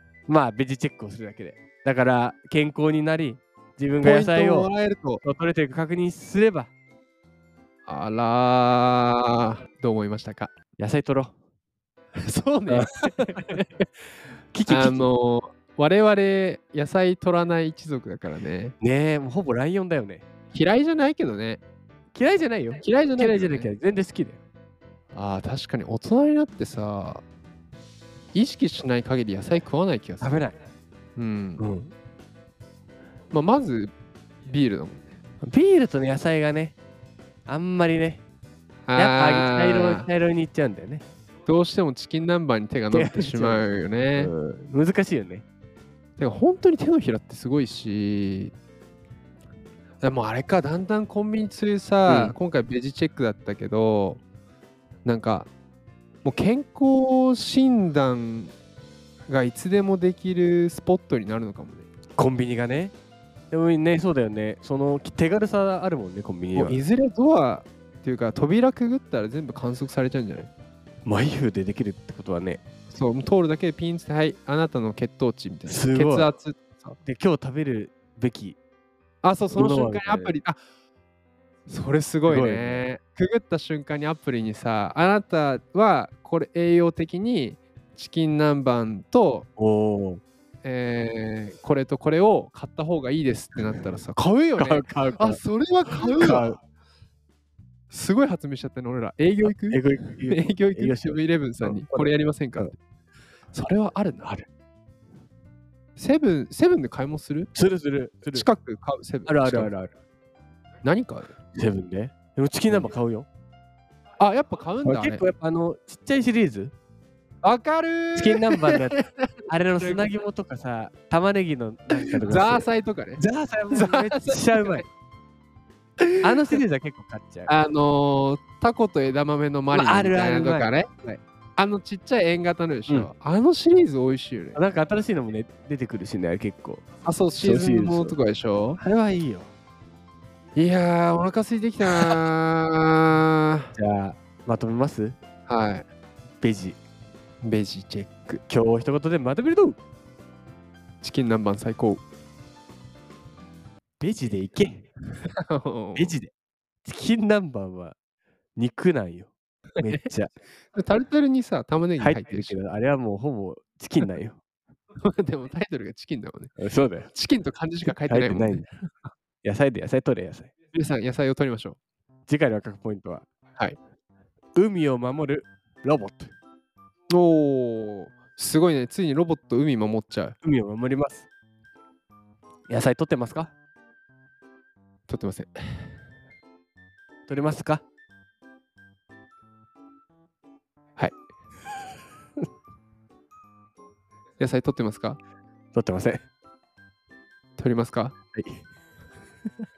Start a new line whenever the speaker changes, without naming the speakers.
まあ、ベジチェックをするだけで。だから、健康になり、自分が野菜
ポイント
を
もらえると。
取れてるか確認すれば、
あらー。どう思いましたか
野菜取ろう。
そうね。
キキキキ
あのー、我々野菜取らない一族だからね。
ねえ、もうほぼライオンだよね。
嫌いじゃないけどね。
嫌いじゃないよ。
嫌いじゃない、
嫌いじゃないけど、全然好きだよ。
ああ、確かに大人になってさ、意識しない限り野菜食わない気がする。
食べない。
うん。
うん、
まあ、まず、ビールだもん。
ビールとね野菜がね、あんまりね、やっぱ茶
あ
色
ー
茶色にいっちゃうんだよね。
どうしてもチキン南蛮に手が伸びてしまうよね。
うん難しいよね。
てか本当に手のひらってすごいし、でもあれか、だんだんコンビニ通りさ、
うん
今回ベジチェックだったけど、なんか、もう健康診断がいつでもできるスポットになるのかもね。
コンビニがね。でもね、そうだよね。そのき手軽さあるもんね、コンビニ
も
は
う。いずれドアっていうか扉くぐったら全部観測されちゃうんじゃない
マイフーでできるってことはね。
そうもう通るだけでピンってはいあなたの血糖値みたい
す
な
ごい
血圧
で、今日食べるべき。
あそうその瞬
今
間に
は
アプリあそれすご
す
いね
ごいね
くぐった瞬間にアプリにさあなたはこれ栄養的にチキン南蛮と、
おお。
えーこれとこれを買った方がいいですってなったらさ買うよ
買
ね
う買う買
あ
う。
それは買う
買
わ
う
すごい発明しちゃってんの俺ら営業行く
えぐいぐい
営業行
営業
く
し
セ
よ
ブンイレブンさん
う
に
ん
これやりませんか
う
っ
ん
て。それはあるな。
ある。
セブン、セブンで買い物する
するするする。
近く買うセブン。
あるあるあ
近く。
るある。
何買う
セブンで。でもチキンナンバー買うよ。
あ、やっぱ買うんだ。
結構やっぱあの、ちっちゃいシリーズ
あれわかるー
チキン南蛮だって、あれの砂肝とかさ、玉ねぎのなんかとか
ザー
さ、
サイとかね。
ザーサイもめっちゃうまい。あのシリーズは結構買っちゃう。
あのー、タコと枝豆のマリネみ
まああ
たい
るある
なのとかね
うまい。
あのちっちゃい円形のでし
う
ょ。あのシリーズ美味しいよね。
なんか新しいのもね、出てくるしね、結構。
あ、そう、シーズンのものとかでしょ。
あれはいいよ。
いやー、お腹空いてきたな
じゃあ、まとめます
ー。 はい。
ベジ。
ベジチェック。
今日一言でまとめると、
チキン南蛮最高。
ベジでいけ。ベジで。チキン南蛮は肉なんよ。めっちゃ。
タルタルにさ、玉ねぎ
入
入
っ
っ
てて
る
る
し
け。ど、あれはもうほぼチキンなんよ。
でもタイトルがチキンだもんね。
そうだよ。
チキンと漢字しか書いて
入
な
って
いもん
ない
ね。
んだ。 野菜で野菜取れ野菜。
皆さん、野菜を取りましょ
次回の赤くポイントは、
はい、
海を守るロボット
う。おー、すごいね。ついにロボット海守っちゃう。
海を守ります野菜取ってますか
取ってません。
取れますか
野菜取ってますか
取ってません、は
取りますか